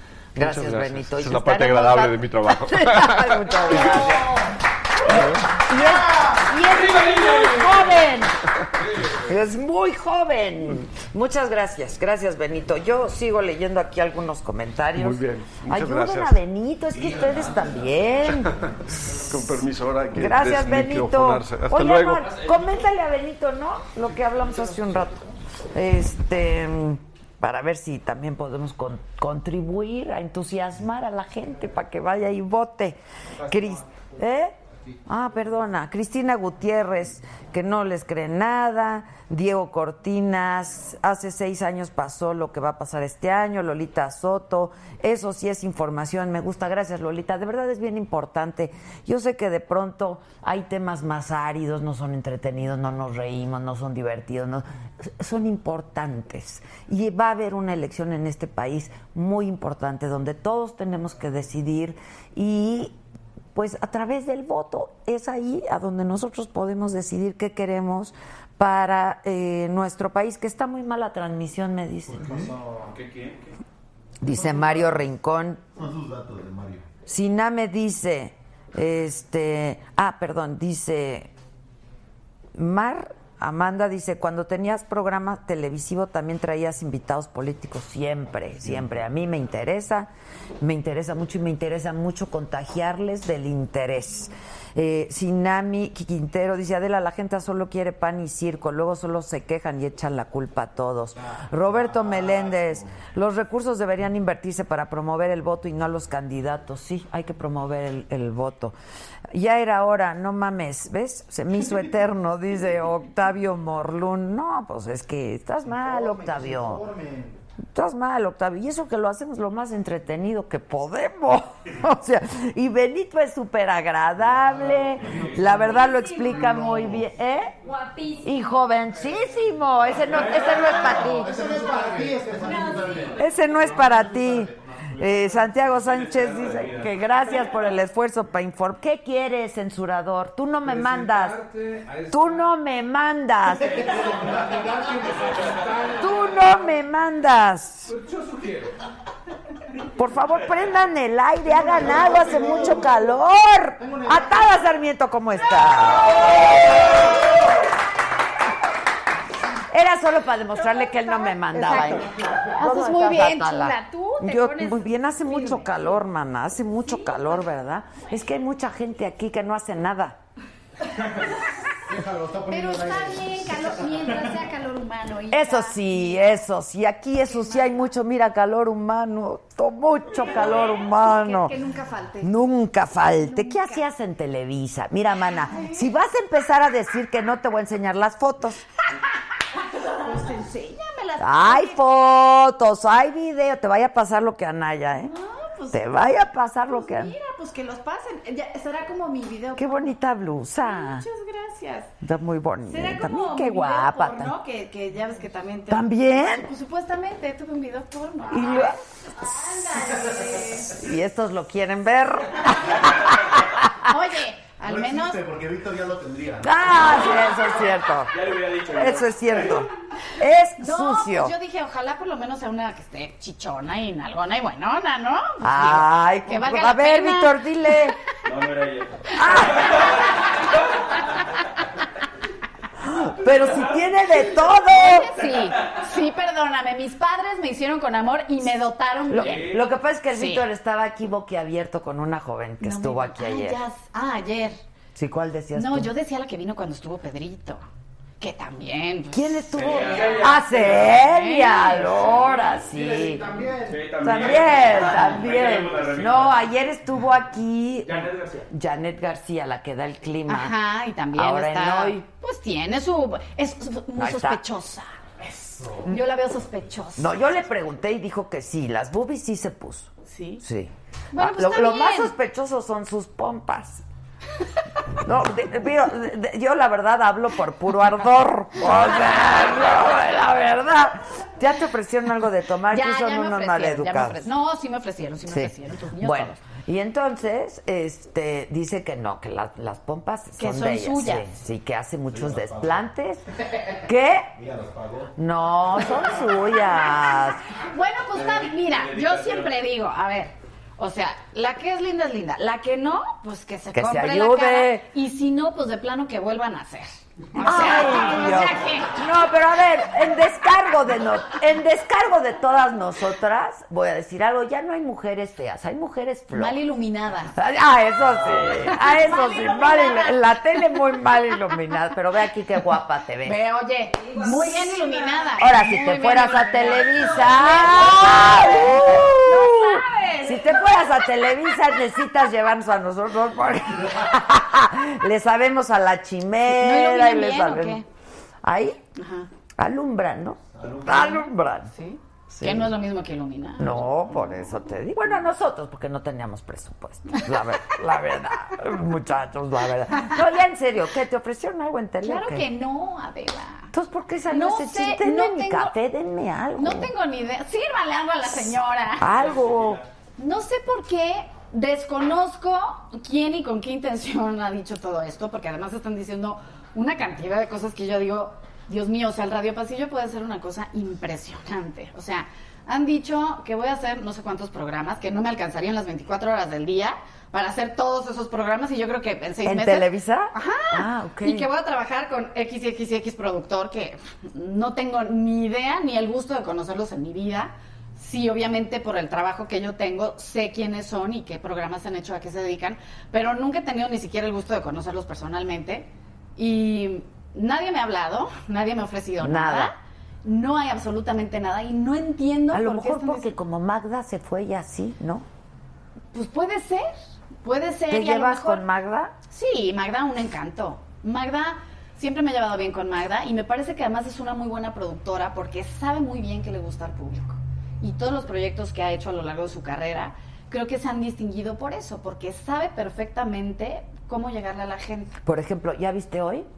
Muchas Gracias, Benito. Y Esa es te la parte estaremos agradable dando- de mi trabajo. Muchas gracias. Y es, y es muy joven. Es muy joven. Muchas gracias. Gracias, Benito. Yo sigo leyendo aquí algunos comentarios. Muy bien. Muchas Ayuden gracias. a Benito. Es que ustedes también. Con permiso, ahora hay que Gracias, Benito. desmicrofonarse. Hasta Oye, luego. Mar, coméntale a Benito, ¿no? Lo que hablamos hace un rato. Este, para ver si también podemos con- contribuir a entusiasmar a la gente para que vaya y vote. Cris, ¿eh? Ah, perdona. Cristina Gutiérrez, que no les cree nada. Diego Cortinas, hace seis años pasó lo que va a pasar este año. Lolita Soto, eso sí es información. Me gusta, gracias Lolita. De verdad es bien importante. Yo sé que de pronto hay temas más áridos, no son entretenidos, no nos reímos, no son divertidos, no- son importantes. Y va a haber una elección en este país muy importante donde todos tenemos que decidir y Pues a través del voto es ahí a donde nosotros podemos decidir qué queremos para eh, nuestro país, que está muy mala transmisión, me dicen. ¿Qué quién? ¿Qué? Dice Mario Rincón. Son sus datos de Mario. Siname dice, este, ah, perdón, dice Mar Amanda dice, cuando tenías programa televisivo también traías invitados políticos, siempre, siempre. A mí me interesa, me interesa mucho y me interesa mucho contagiarles del interés. Eh, Sinami Quintero dice, Adela, la gente solo quiere pan y circo, luego solo se quejan y echan la culpa a todos. Roberto Meléndez, los recursos deberían invertirse para promover el voto y no a los candidatos. Sí, hay que promover el, el voto. Ya era hora, no mames, ¿ves? Se me hizo eterno, dice Octavio Morlún. No, pues es que estás mal, Octavio. Estás mal, Octavio. Y eso que lo hacemos lo más entretenido que podemos. o sea, y Benito es súper agradable. La verdad lo explica muy bien. ¿Eh? Guapísimo. Y jovencísimo. Ese no, ese no es para ti. Ese no es para ti, este Santiago. Ese no es para ti. Eh, Santiago Sánchez dice que gracias por el esfuerzo para informar. ¿Qué quieres, censurador? Tú no me mandas. Tú no me mandas. Tú no me mandas. Yo sugiero. Por favor, prendan el aire. Ha ganado, hace mucho calor. Atada, Sarmiento, ¿cómo está? Era solo para demostrarle que él no me mandaba. ¿eh? Haces muy bien, chula. Tú te Yo, pones muy bien, hace firme. mucho calor, mamá. Hace mucho calor, ¿verdad? Es que hay mucha gente aquí que no hace nada. Déjalo, está poniendo Pero el está aire. bien calor, mientras sea calor humano. hija. Eso sí, eso sí. Aquí eso sí hay mucho, mira, calor humano. to- Mucho calor humano. Que, que nunca falte. Nunca falte. ¿Qué hacías en Televisa? Mira, mana, si vas a empezar a decir que no te voy a enseñar las fotos, Pues enséñamelas. Hay fotos, hay video. Te vaya a pasar lo que a Naya, ¿eh? pues- te vaya a pasar lo Pues que a Mira, pues que los pasen. Ya, será como mi video. Qué bonita blusa. Muchas gracias. Está muy Será bonita. como Mira, qué mi video guapa. porno, que, que ya ves que también te... ¿También? Pues supuestamente tuve un video porno. Y, lo- y estos lo quieren ver. Oye, al No menos... existe, porque Víctor ya lo tendría. Ah, sí, eso es cierto. Ya le hubiera dicho. yo. Eso es cierto. Es No, sucio. pues yo dije, ojalá por lo menos sea una que esté chichona y nalgona y buenona, ¿no? Pues Ay, digo, que valga a la ver, pena. Víctor, dile. No, no era ella. Pero si tiene de todo. Sí, sí, perdóname. Mis padres me hicieron con amor y me dotaron Lo, bien. lo que pasa es que el Sí. Víctor estaba aquí boquiabierto con una joven que No me- estuvo aquí Ah, ayer. ya- ah, ayer. Sí, ¿cuál decías No, tú? yo decía la que vino cuando estuvo Pedrito. Que también. pues, ¿Quién estuvo? Celia. Ah, Celia, Lora, sí. Sí, También, Ahí también. tenemos la revista. No, ayer estuvo aquí Janet García. Janet García, la que da el clima. Ajá, y también Ahora está. en hoy. Pues tiene su. Es su- muy Ahí está. sospechosa. Yo la veo sospechosa. No, yo le pregunté y dijo que sí, las boobies sí se puso. Sí. Sí. Bueno, Ah, pues lo, está lo más bien. sospechoso son sus pompas. No, de- de- mira, de- de- yo la verdad hablo por puro ardor. O sea, no, la verdad. Ya te ofrecieron algo de tomar, que son unos ofrecieron, ya me maleducados. ofrecieron. No, sí me ofrecieron, sí me ofrecieron. pues, Tus niños bueno, todos. y entonces este dice que no, que la- las pompas Que son, son de ella, suyas. Sí, sí, que hace muchos desplantes. ¿Qué? No, son suyas. Bueno, pues está, mira, yo siempre digo, a ver, o sea, la que es linda es linda, la que no, pues que se Que se compre ayude. la cara, y si no, pues de plano que vuelvan a hacer. O sea, Ay, o Dios. sea que- No, pero a ver, en descargo de no- en descargo de todas nosotras, voy a decir algo, ya no hay mujeres feas, hay mujeres flojas. mal iluminada. Ah, eso sí, a eso Mal sí, iluminada. mal ilu- la tele muy mal iluminada, pero ve aquí qué guapa te ves. Ve, oye, muy bien iluminada. Ahora, muy si te bien fueras a iluminada. Televisa, ¡uh! sabes. si te fueras a Televisa, necesitas llevarnos a nosotros porque le sabemos a la chimera ¿No iluminan y le bien o sabemos. qué? Ahí Ajá, alumbran, ¿no? Alumbran. Alumbran. ¿sí? Sí. Que no es lo mismo que iluminar. No, por eso te digo. Bueno, nosotros, porque no teníamos presupuesto. La, ver- la verdad, muchachos, la verdad. No, ya en serio, ¿qué? ¿Te ofrecieron algo en tele? Claro o qué? que no, Adela. Entonces, ¿por qué salió No ese sé, chiste? no Denme mi tengo- café, denme algo. No tengo ni idea. Sírvale algo a la señora. Algo. No sé por qué Desconozco quién y con qué intención ha dicho todo esto, porque además están diciendo una cantidad de cosas que yo digo, Dios mío, o sea, el Radio Pasillo puede ser una cosa impresionante. O sea, han dicho que voy a hacer no sé cuántos programas, que no me alcanzarían las 24 horas del día para hacer todos esos programas y yo creo que en seis ¿En meses... Televisa? Ajá. Ah, ok. Y que voy a trabajar con XXX productor que pff, no tengo ni idea ni el gusto de conocerlos en mi vida. Sí, obviamente por el trabajo que yo tengo sé quiénes son y qué programas han hecho, a qué se dedican, pero nunca he tenido ni siquiera el gusto de conocerlos personalmente y nadie me ha hablado, nadie me ha ofrecido nada. Nada. No hay absolutamente nada y no entiendo A lo por qué mejor están porque diciendo- como Magda se fue y así, ¿no? Pues puede ser, puede ser. ¿Te y a lo llevas mejor- con Magda? Sí, Magda, un encanto. Magda, siempre me he llevado bien con Magda y me parece que además es una muy buena productora porque sabe muy bien que le gusta al público. Y todos los proyectos que ha hecho a lo largo de su carrera, creo que se han distinguido por eso, porque sabe perfectamente cómo llegarle a la gente. Por ejemplo, ¿ya viste hoy?